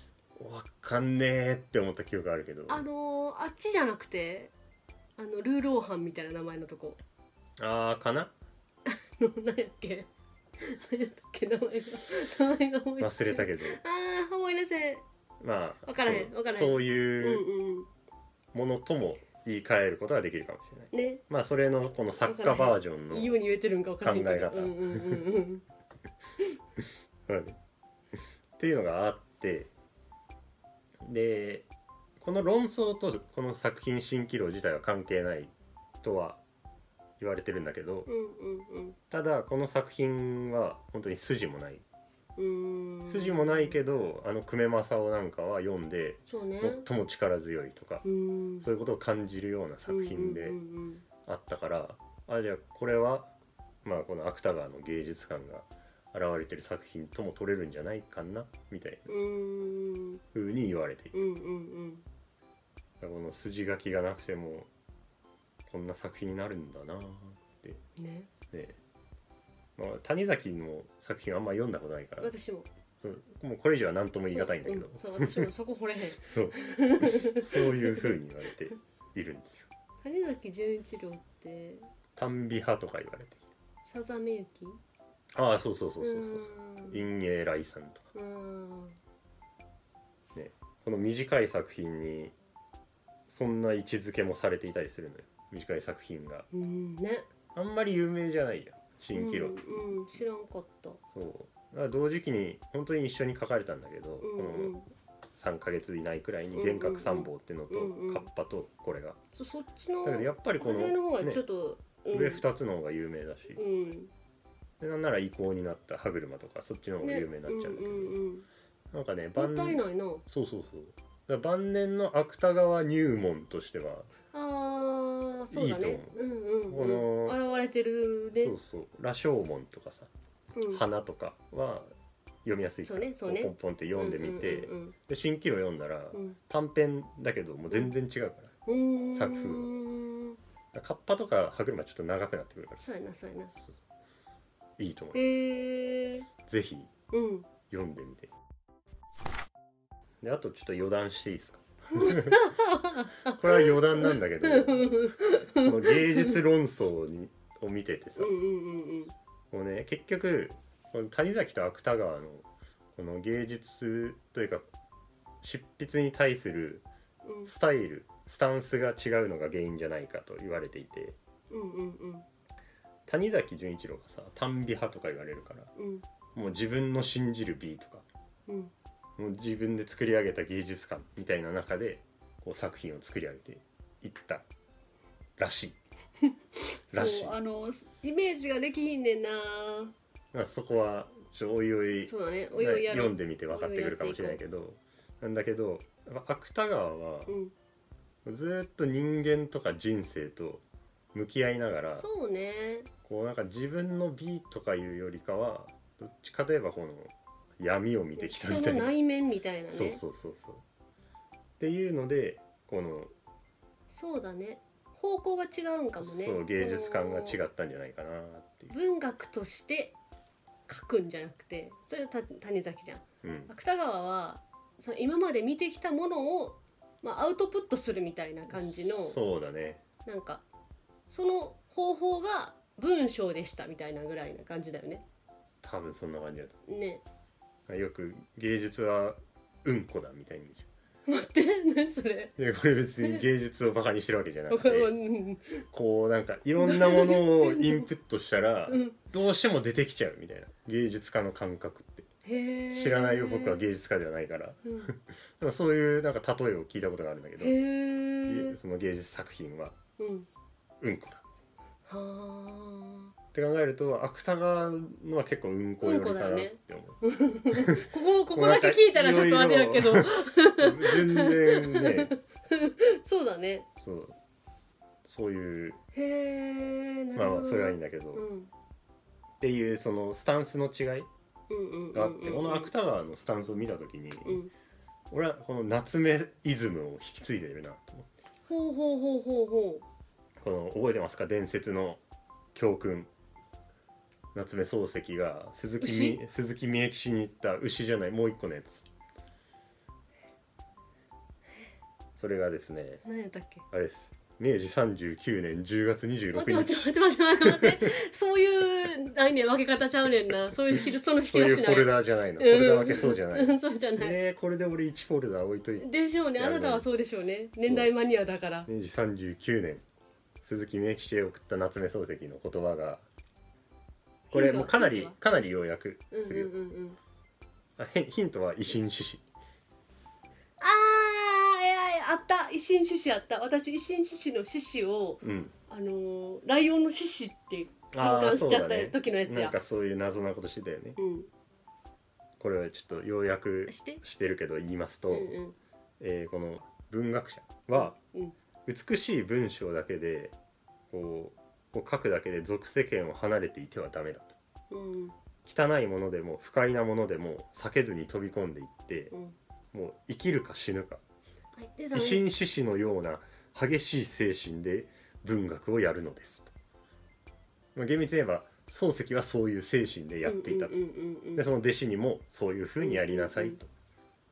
わかんねえって思った記憶あるけどあのーあっちじゃなくてあのルーローハンみたいな名前のとこ あーかなの何やっけ何やったっけ名前が名前が思い出せ忘れたけけどどああ思い出せんまあわからへんそうわからへんそううんいううんものとも言い換えることができるかもしれないねまあそれのこの作家バージョンのいいように言えてるんか分からへんけ考えど方うんうんうんうんうんっていうのがあってでこの論争とこの作品「蜃気楼」自体は関係ないとは言われてるんだけどうんうんただこの作品は本当に筋もないうんうーん筋もないけどあの久米正雄なんかは読んでそうね最も力強いとかうーんそういうことを感じるような作品でうんうんうんうんあったからあじゃあこれはまあこの芥川の芸術感が現れてる作品とも取れるんじゃないかなみたいなうーん風に言われているうんうんこの筋書きがなくてもこんな作品になるんだなってうんねで、まあ、谷崎の作品あんま読んだことないから私もそうもうこれ以上は何とも言い難いんだけどそう,、うん、そう私もそこ掘れへんそうそう いうふうに言われているんですよ。谷崎潤一郎って短美派とか言われてるさざめゆきああそうそうそうそうそううーん陰影来さんとかうーんこの短い作品にそんな位置づけもされていたりするのよ短い作品がうんねあんまり有名じゃないやん蜃気楼うっんて、うん知らんかったそうだから同時期に本当に一緒に書かれたんだけど、うんうこんの3ヶ月以内くらいにうん「うんう幻ん覚三宝」っていうのとうんうんカッパとこれがそそっちのだけどやっぱりこ初めの方の、はねちょっと、うん、上2つの方が有名だしうんでなんなら遺構になった歯車とかそっちの方が有名になっちゃうんだけどねうんうんうんなんかねもったいないなそうそうそうだから晩年の芥川入門としては、あーそうだいいねとうんうん、こうん、現れてるねそうそう「羅生門」とかさう「ん花」とかは読みやすいからそうねそうねポンポンって読んでみて、うんで新規を読んだらうん短編だけどもう全然違うからだかうんうん、作風風らカッパとか歯車ちょっと長くなってくるからそうやなそうやなそういいと思うへえぜひうん読んでみてであとちょっと余談していいですかこれは余談なんだけ どこの芸術論争にを見ててさうんうんうんうんもうね結局この谷崎と芥川のこの芸術というか執筆に対するうんスタイルスタンスが違うのが原因じゃないかと言われていてうんうんうん谷崎潤一郎がさ短美派とか言われるからうんもう自分の信じる美とかうんもう自分で作り上げた芸術観みたいな中でこう作品を作り上げていったらしいらしいそうあのイメージができひんねんなまあそこはちょおいおいそうだねおいおいやろ読んうでみて分かってくるかもしれないけどなんだけどやっぱ芥川はうんずーっと人間とか人生と向き合いながらそうねこうなんか自分の美とかいうよりかはどっちかといえばこの闇を見てきた人みたのいな内面みたいなねそうそうそうそうっていうのでこのそうだね方向が違うんかもねそう芸術感が違うったんじゃないかなっていう、文学として書くんじゃなくてそれはた谷崎じゃんうん、芥川はその今まで見てきたものを、まあ、アウトプットするみたいな感じのそうだねなんかその方法が文章でしたみたいなぐらいな感じだよね。多分そんな感じだね とよく芸術はうんこだみたいに言うじゃん待って何それいやこれ別に芸術をバカにしてるわけじゃなく うてんこうなんかいろんなものをインプットしたら うんどうしても出てきちゃうみたいな芸術家の感覚ってへー知らないよ僕は芸術家ではないからうんなんかそういうなんか例えを聞いたことがあるんだけどへえその芸術作品はうんうんこだはあって考えると芥川のは結構うんこよりかなって思うここここだけ聞いたらちょっとあれやけど全然ね そうだねそうそういうへえなるまあほど、まあそれはいいんだけど、うっんていうそのスタンスの違いうんうんうんうんうんがあって、この芥川のスタンスを見た時に、うん俺はこの夏目イズムを引き継いでいるなと思ってほうほうほうほうほこの覚えてますか伝説の教訓夏目漱石が鈴木み鈴木みゆき氏に行った牛じゃないもう一個のやつそれがですねう何やったっけあれです明治39年10月26待って日待って待って待って待って待ってそういうないねん分け方ちゃうねんなそういうひその引そきう出いうしフないォルダーじゃないのフォルダー分けそうじゃないうん うんそうじゃない、えー、これで俺1フォルダー置いといてでしょうねあなたはそうでしょうね年代マニアだから明治39年鈴木みゆき氏へ送った夏目漱石の言葉がこれもうかなヒりントはかなり要約うんうんすうるよ、んうんあへヒントは維新志士あーいやいやあった維新志士あった私維新志士の志士をうんあのーライオンの獅子ってあ変ー換しちゃったそうだね時のやつなんやかそういう謎なことしてたよねうんこれはちょっと要約してしてるけど言いますと、うんうんえーこの文学者はうん美しい文章だけでこうこう書くだけで俗世間を離れていてはダメだとうん汚いものでも不快なものでも避けずに飛び込んでいってうんもう生きるか死ぬか入ってた維ね新志士のような激しい精神で文学をやるのですと、まあ、厳密に言えば漱石はそういう精神でやっていたと、うんうんうんうんうんでその弟子にもそういうふうにやりなさいと